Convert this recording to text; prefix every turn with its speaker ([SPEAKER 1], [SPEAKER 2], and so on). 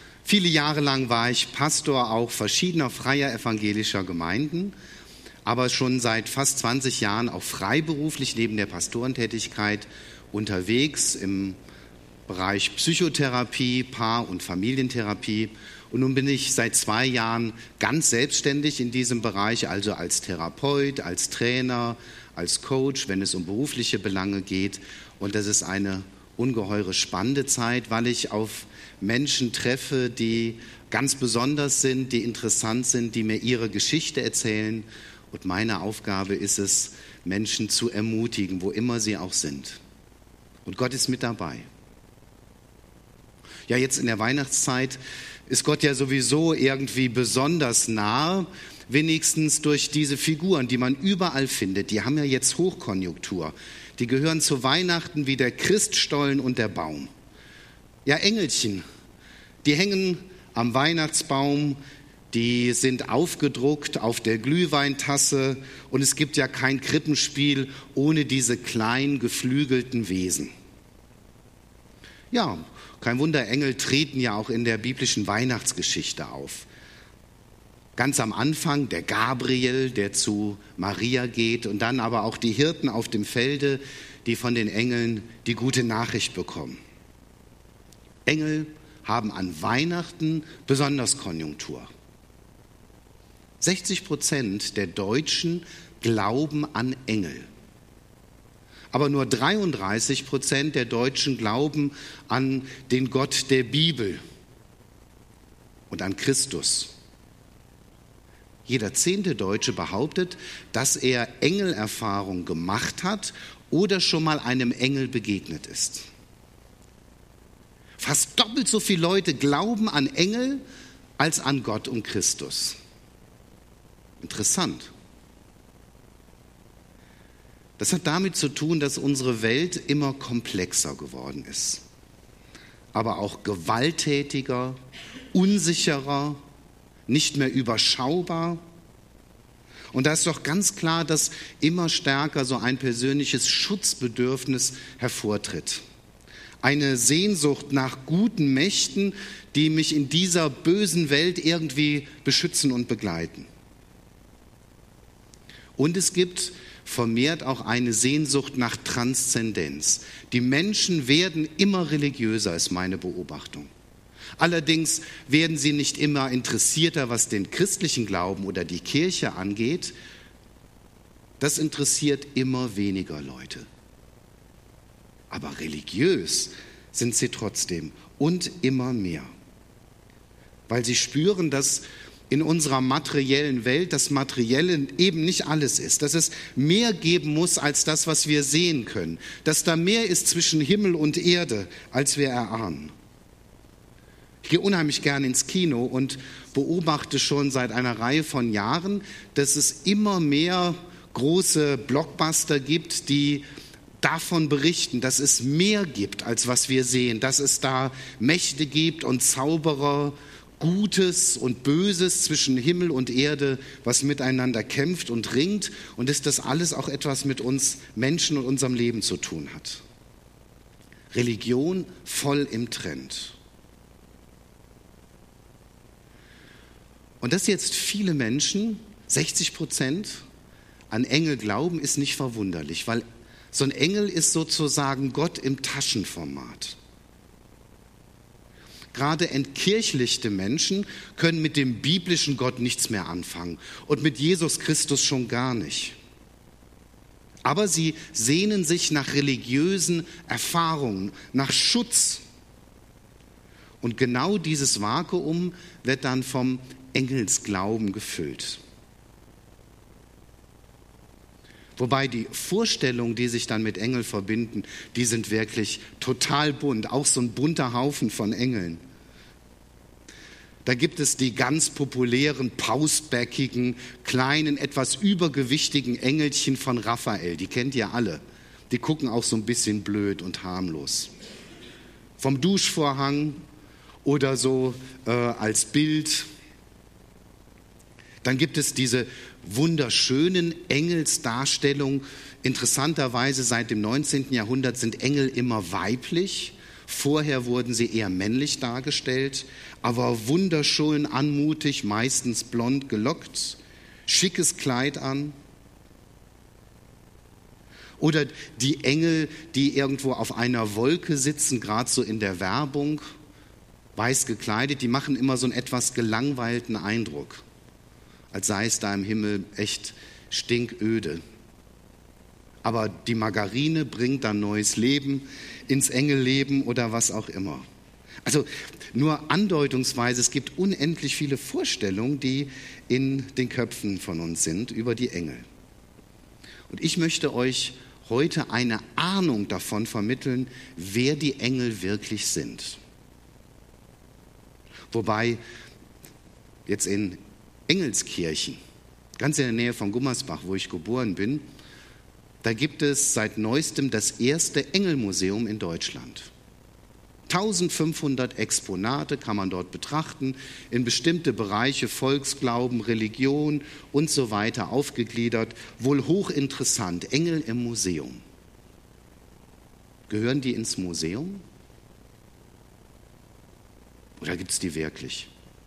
[SPEAKER 1] Viele Jahre lang war ich Pastor auch verschiedener freier evangelischer Gemeinden, aber schon seit fast 20 Jahren auch freiberuflich neben der Pastorentätigkeit unterwegs im Bereich Psychotherapie, Paar- und Familientherapie. Und nun bin ich seit zwei Jahren ganz selbstständig in diesem Bereich, also als Therapeut, als Trainer, als Coach, wenn es um berufliche Belange geht. Und das ist eine ungeheure spannende Zeit, weil ich auf Menschen treffe, die ganz besonders sind, die interessant sind, die mir ihre Geschichte erzählen. Und meine Aufgabe ist es, Menschen zu ermutigen, wo immer sie auch sind. Und Gott ist mit dabei. Ja, jetzt in der Weihnachtszeit ist Gott ja sowieso irgendwie besonders nah, wenigstens durch diese Figuren, die man überall findet. Die haben ja jetzt Hochkonjunktur. Die gehören zu Weihnachten wie der Christstollen und der Baum. Ja, Engelchen, die hängen am Weihnachtsbaum, die sind aufgedruckt auf der Glühweintasse und es gibt ja kein Krippenspiel ohne diese kleinen geflügelten Wesen. Ja, kein Wunder, Engel treten ja auch in der biblischen Weihnachtsgeschichte auf. Ganz am Anfang der Gabriel, der zu Maria geht und dann aber auch die Hirten auf dem Felde, die von den Engeln die gute Nachricht bekommen. Engel haben an Weihnachten besonders Konjunktur. 60 Prozent der Deutschen glauben an Engel. Aber nur 33 Prozent der Deutschen glauben an den Gott der Bibel und an Christus. Jeder zehnte Deutsche behauptet, dass er Engelerfahrung gemacht hat oder schon mal einem Engel begegnet ist. Fast doppelt so viele Leute glauben an Engel als an Gott und Christus. Interessant. Das hat damit zu tun, dass unsere Welt immer komplexer geworden ist, aber auch gewalttätiger, unsicherer nicht mehr überschaubar. Und da ist doch ganz klar, dass immer stärker so ein persönliches Schutzbedürfnis hervortritt. Eine Sehnsucht nach guten Mächten, die mich in dieser bösen Welt irgendwie beschützen und begleiten. Und es gibt vermehrt auch eine Sehnsucht nach Transzendenz. Die Menschen werden immer religiöser, ist meine Beobachtung. Allerdings werden sie nicht immer interessierter, was den christlichen Glauben oder die Kirche angeht. Das interessiert immer weniger Leute. Aber religiös sind sie trotzdem und immer mehr. Weil sie spüren, dass in unserer materiellen Welt das Materielle eben nicht alles ist, dass es mehr geben muss als das, was wir sehen können, dass da mehr ist zwischen Himmel und Erde, als wir erahnen. Ich gehe unheimlich gerne ins Kino und beobachte schon seit einer Reihe von Jahren, dass es immer mehr große Blockbuster gibt, die davon berichten, dass es mehr gibt, als was wir sehen, dass es da Mächte gibt und Zauberer, Gutes und Böses zwischen Himmel und Erde, was miteinander kämpft und ringt und dass das alles auch etwas mit uns Menschen und unserem Leben zu tun hat. Religion voll im Trend. Und dass jetzt viele Menschen, 60 Prozent, an Engel glauben, ist nicht verwunderlich, weil so ein Engel ist sozusagen Gott im Taschenformat. Gerade entkirchlichte Menschen können mit dem biblischen Gott nichts mehr anfangen und mit Jesus Christus schon gar nicht. Aber sie sehnen sich nach religiösen Erfahrungen, nach Schutz. Und genau dieses Vakuum wird dann vom Engelsglauben gefüllt. Wobei die Vorstellungen, die sich dann mit Engeln verbinden, die sind wirklich total bunt, auch so ein bunter Haufen von Engeln. Da gibt es die ganz populären, pausbäckigen, kleinen, etwas übergewichtigen Engelchen von Raphael. Die kennt ihr alle. Die gucken auch so ein bisschen blöd und harmlos. Vom Duschvorhang oder so äh, als Bild dann gibt es diese wunderschönen Engelsdarstellungen. Interessanterweise seit dem 19. Jahrhundert sind Engel immer weiblich. Vorher wurden sie eher männlich dargestellt, aber wunderschön anmutig, meistens blond gelockt, schickes Kleid an. Oder die Engel, die irgendwo auf einer Wolke sitzen, gerade so in der Werbung, weiß gekleidet, die machen immer so einen etwas gelangweilten Eindruck, als sei es da im Himmel echt stinköde. Aber die Margarine bringt dann neues Leben ins Engelleben oder was auch immer. Also nur andeutungsweise, es gibt unendlich viele Vorstellungen, die in den Köpfen von uns sind über die Engel. Und ich möchte euch heute eine Ahnung davon vermitteln, wer die Engel wirklich sind. Wobei jetzt in Engelskirchen, ganz in der Nähe von Gummersbach, wo ich geboren bin, da gibt es seit neuestem das erste Engelmuseum in Deutschland. 1500 Exponate kann man dort betrachten, in bestimmte Bereiche Volksglauben, Religion und so weiter aufgegliedert. Wohl hochinteressant, Engel im Museum. Gehören die ins Museum? Oder gibt es die wirklich?